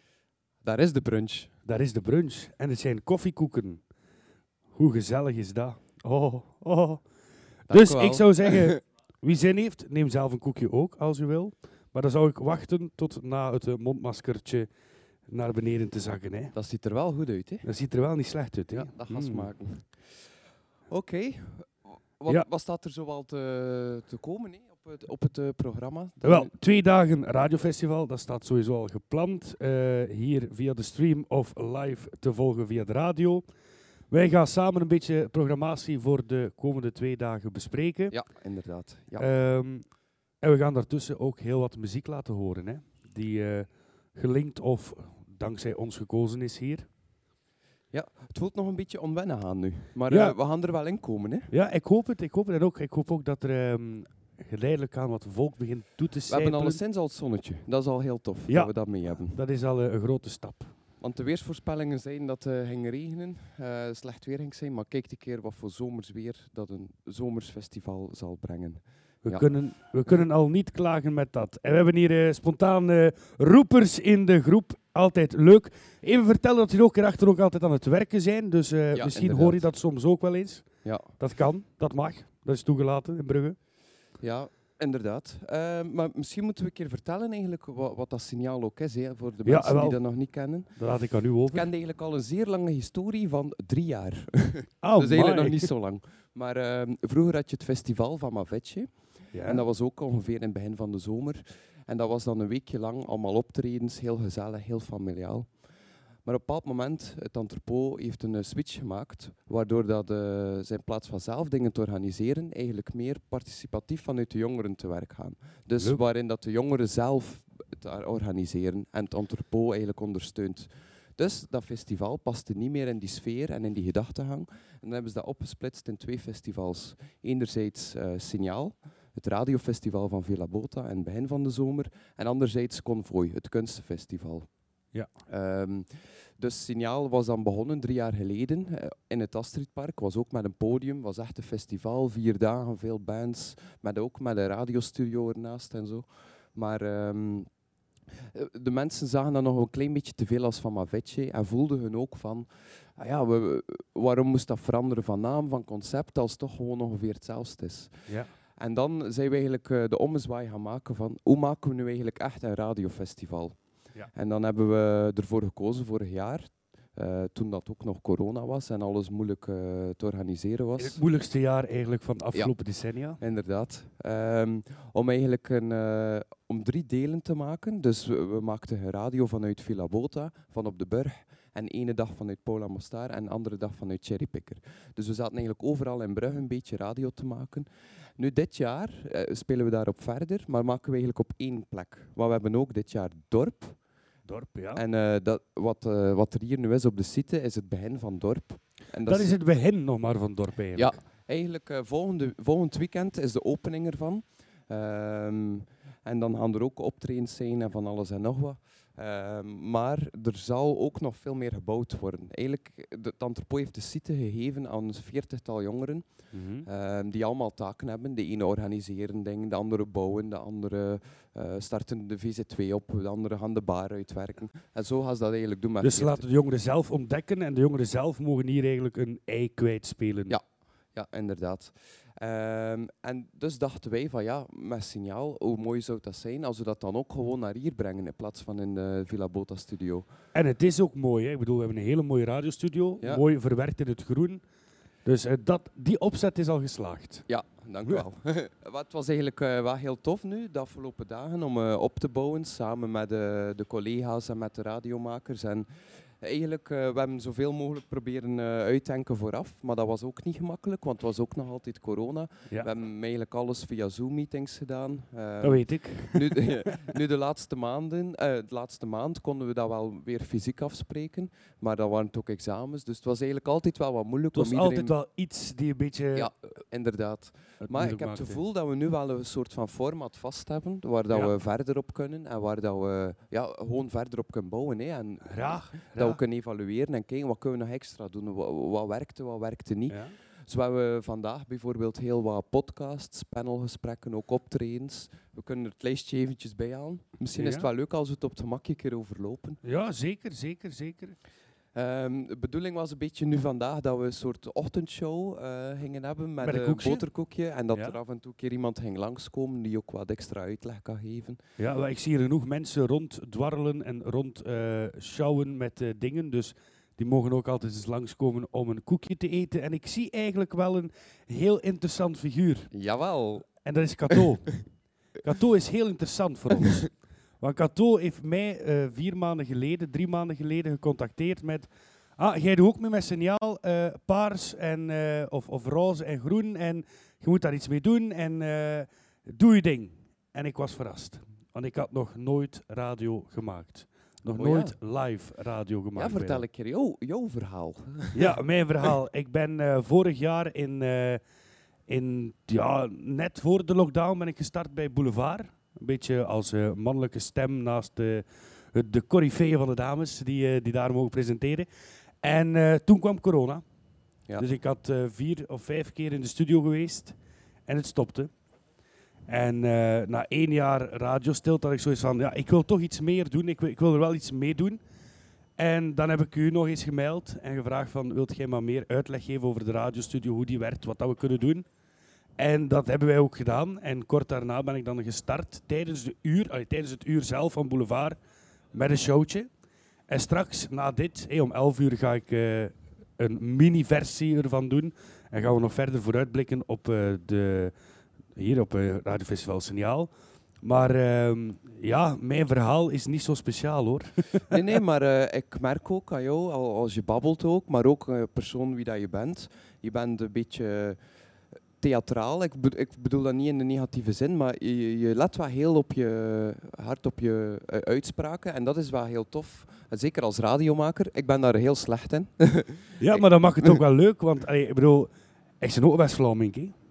Daar is de brunch. daar is de brunch. En het zijn koffiekoeken. Hoe gezellig is dat? Oh, oh. Dank Dus ik zou zeggen, wie zin heeft, neem zelf een koekje ook, als u wil. Maar dan zou ik wachten tot na het eh, mondmaskertje naar beneden te zakken. Hè. Dat ziet er wel goed uit, hè? Dat ziet er wel niet slecht uit. Hè. Ja, dat gaat Mm. smaken. Oké. Wat, Ja. wat staat er zoal te, te komen hè, op het, op het eh, programma? Wel, twee dagen radiofestival, dat staat sowieso al gepland. eh, hier via de stream of live te volgen via de radio. Wij gaan samen een beetje programmatie voor de komende twee dagen bespreken. Ja, inderdaad. Ja. Ehm, en we gaan daartussen ook heel wat muziek laten horen, hè, die eh, gelinkt of dankzij ons gekozen is hier. het voelt nog een beetje onwennig aan nu. Maar Ja. eh, we gaan er wel in komen, hè? Ja, ik hoop het. Ik hoop het. Ook, ik hoop ook dat er ehm, geleidelijk aan wat volk begint toe te We hebben alleszins al het zonnetje. Dat is al heel tof Ja. dat we dat mee hebben. Dat is al eh, een grote stap. Want de weersvoorspellingen zeiden dat het ging regenen, eh, slecht weer ging zijn. Maar kijk een keer wat voor zomers weer dat een zomersfestival zal brengen. We, Ja. kunnen, we kunnen al niet klagen met dat. En we hebben hier spontaan roepers in de groep. Altijd leuk. Even vertellen dat jullie ook hierachter ook altijd aan het werken zijn. Dus eh, Ja, misschien hoor je dat soms ook wel eens. Ja. Dat kan, dat mag. Dat is toegelaten in Brugge. Ja, inderdaad. Eh, maar misschien moeten we een keer vertellen eigenlijk wat, wat dat signaal ook is, hè, voor de mensen die dat nog niet kennen. Dat laat ik aan u Het over. kent eigenlijk al een zeer lange historie van drie jaar. Oh, dus eigenlijk nog niet zo lang. Maar ehm, vroeger had je het festival van Mavetje. Ja. En dat was ook ongeveer in het begin van de zomer. En dat was dan een weekje lang allemaal optredens, heel gezellig, heel familiaal. Maar op een bepaald moment, het entrepot heeft een eh, switch gemaakt, waardoor dat, eh, ze in plaats van zelf dingen te organiseren, eigenlijk meer participatief vanuit de jongeren te werk gaan. Dus Leuk. waarin dat de jongeren zelf het organiseren en het entrepot eigenlijk ondersteunt. Dus dat festival paste niet meer in die sfeer en in die gedachtegang. En dan hebben ze dat opgesplitst in twee festivals. Enerzijds eh, Signaal, het radiofestival van Villa Bota in het begin van de zomer. En anderzijds Convoy, het kunstenfestival. Ja. Ehm, dus Signaal was dan begonnen drie jaar geleden eh, in het Astridpark. Was ook met een podium, was echt een festival, vier dagen, veel bands. Met ook met een radiostudio ernaast en zo. Maar ehm, eh, de mensen zagen dat nog een klein beetje te veel als van Mavetje en voelden hun ook van, ah ja, we- waarom moest dat veranderen van naam, van concept, als het toch gewoon ongeveer hetzelfde is. Ja. En dan zijn we eigenlijk eh, de ommezwaai gaan maken van, hoe maken we nu eigenlijk echt een radiofestival? Ja. En dan hebben we ervoor gekozen vorig jaar, eh, toen dat ook nog corona was en alles moeilijk eh, te organiseren was. Het moeilijkste jaar eigenlijk van de afgelopen decennia. Inderdaad. Ehm, om eigenlijk een, om drie delen te maken. Dus we, we maakten een radio vanuit Villa Bota, van op de Burg. En ene dag vanuit Paula Mostar en de andere dag vanuit Cherrypicker. Dus we zaten eigenlijk overal in Brugge een beetje radio te maken. Nu dit jaar eh, spelen we daarop verder, maar maken we eigenlijk op één plek. Maar we hebben ook dit jaar Dorp. Dorp, ja. En eh, dat, wat, eh, wat er hier nu is op de site, is het begin van Dorp. En dat is het begin nog maar van Dorp eigenlijk. ja, eigenlijk volgende, volgend weekend is de opening ervan. Ehm, en dan gaan er ook optredens zijn en van alles en nog wat. Ehm, maar er zal ook nog veel meer gebouwd worden. Eigenlijk, de, het entrepot heeft de site gegeven aan een veertigtal jongeren, Mhm. ehm, die allemaal taken hebben. De ene organiseren dingen, de andere bouwen, de andere eh, starten de VZ2 op, de andere gaan de bar uitwerken. En zo gaan ze dat eigenlijk doen Dus ze 40 laten de jongeren zelf ontdekken en de jongeren zelf mogen hier eigenlijk een ei kwijtspelen. Ja. Ja, inderdaad. Ehm, en dus dachten wij van ja, met signaal, hoe mooi zou dat zijn als we dat dan ook gewoon naar hier brengen in plaats van in de Villa Bota studio. En het is ook mooi. Hè? Ik bedoel, we hebben een hele mooie radiostudio. Ja. Mooi verwerkt in het groen. Dus eh, dat, die opzet is al geslaagd. Ja, dank u wel. Wat het was eigenlijk eh, wel heel tof nu, de afgelopen dagen, om eh, op te bouwen samen met de, de collega's en met de radiomakers. En eigenlijk, eh, we hebben zoveel mogelijk proberen eh uitdenken vooraf, maar dat was ook niet gemakkelijk, want het was ook nog altijd corona. Ja. We hebben eigenlijk alles via Zoom-meetings gedaan. Ehm, Dat weet ik. nu, de, nu de laatste maanden, eh, de laatste maand konden we dat wel weer fysiek afspreken, maar dan waren het ook examens, dus het was eigenlijk altijd wel wat moeilijk Het was om iedereen... altijd wel iets die een beetje Ja. inderdaad. Maar ik heb het gevoel dat we nu wel een soort van format vast hebben, waar dat Ja. we verder op kunnen en waar dat we ja, gewoon verder op kunnen bouwen. Hè. En Graag. dat kunnen evalueren en kijken wat kunnen we nog extra doen. Wat, wat werkte, wat werkte niet. Zo hebben we vandaag bijvoorbeeld heel wat podcasts, panelgesprekken, ook optredens. We kunnen er het lijstje eventjes bijhalen. Misschien is het wel leuk als we het op het gemak een keer overlopen. ja, zeker, zeker, zeker. Ehm, de bedoeling was een beetje nu vandaag dat we een soort ochtendshow eh, gingen hebben met, Met een een koekje? boterkoekje. En dat Ja. er af en toe een keer iemand ging langskomen die ook wat extra uitleg kan geven. Ja, ik zie hier genoeg mensen ronddwarrelen en rond eh sjouwen met eh, dingen. Dus die mogen ook altijd eens langskomen om een koekje te eten. En ik zie eigenlijk wel een heel interessant figuur. Jawel. En dat is Cato. Cato is heel interessant voor ons. Want Cato heeft mij eh, vier maanden geleden, drie maanden geleden gecontacteerd met... Ah, jij doet ook mee met signaal, eh, paars en, eh, of, of roze en groen. En je moet daar iets mee doen en doe je ding. En ik was verrast. Want ik had nog nooit radio gemaakt. Nog Oh ja. nooit live radio gemaakt. Ja, vertel een keer jou, jouw verhaal. Ja, mijn verhaal. Ik ben vorig jaar in, in, ja, net voor de lockdown ben ik gestart bij Boulevard. Een beetje als eh, mannelijke stem naast de, het- de coryfeeën van de dames die, eh, die daar mogen presenteren. En eh, toen kwam corona. Ja. Dus ik had eh, vier of vijf keer in de studio geweest en het stopte. En eh, na één jaar radiostilte had ik zoiets van, ja, ik wil toch iets meer doen. Ik wil, ik wil er wel iets mee doen. En dan heb ik u nog eens gemaild en gevraagd van, wilt jij maar meer uitleg geven over de radiostudio, hoe die werkt, wat dat we kunnen doen. En dat hebben wij ook gedaan. En kort daarna ben ik dan gestart tijdens, de uur, allee, tijdens het uur zelf van Boulevard met een showtje. En straks, na dit, hey, om 11 uur ga ik eh, een mini-versie ervan doen. En gaan we nog verder vooruitblikken op eh, de, hier op eh Radio Festival Signaal. Maar ehm, ja, mijn verhaal is niet zo speciaal hoor. Nee, nee, maar eh, ik merk ook aan jou, al- als je babbelt ook, maar ook eh, persoon wie dat je bent. Je bent een beetje theatraal. Ik, be- ik bedoel dat niet in de negatieve zin, maar je, je let wel heel op je, hard op je eh, uitspraken. En dat is wel heel tof. En zeker als radiomaker. Ik ben daar heel slecht in. Ja, maar dan mag het ook wel leuk, want allee, ik bedoel, ik ben ook West-Vlaming. hè.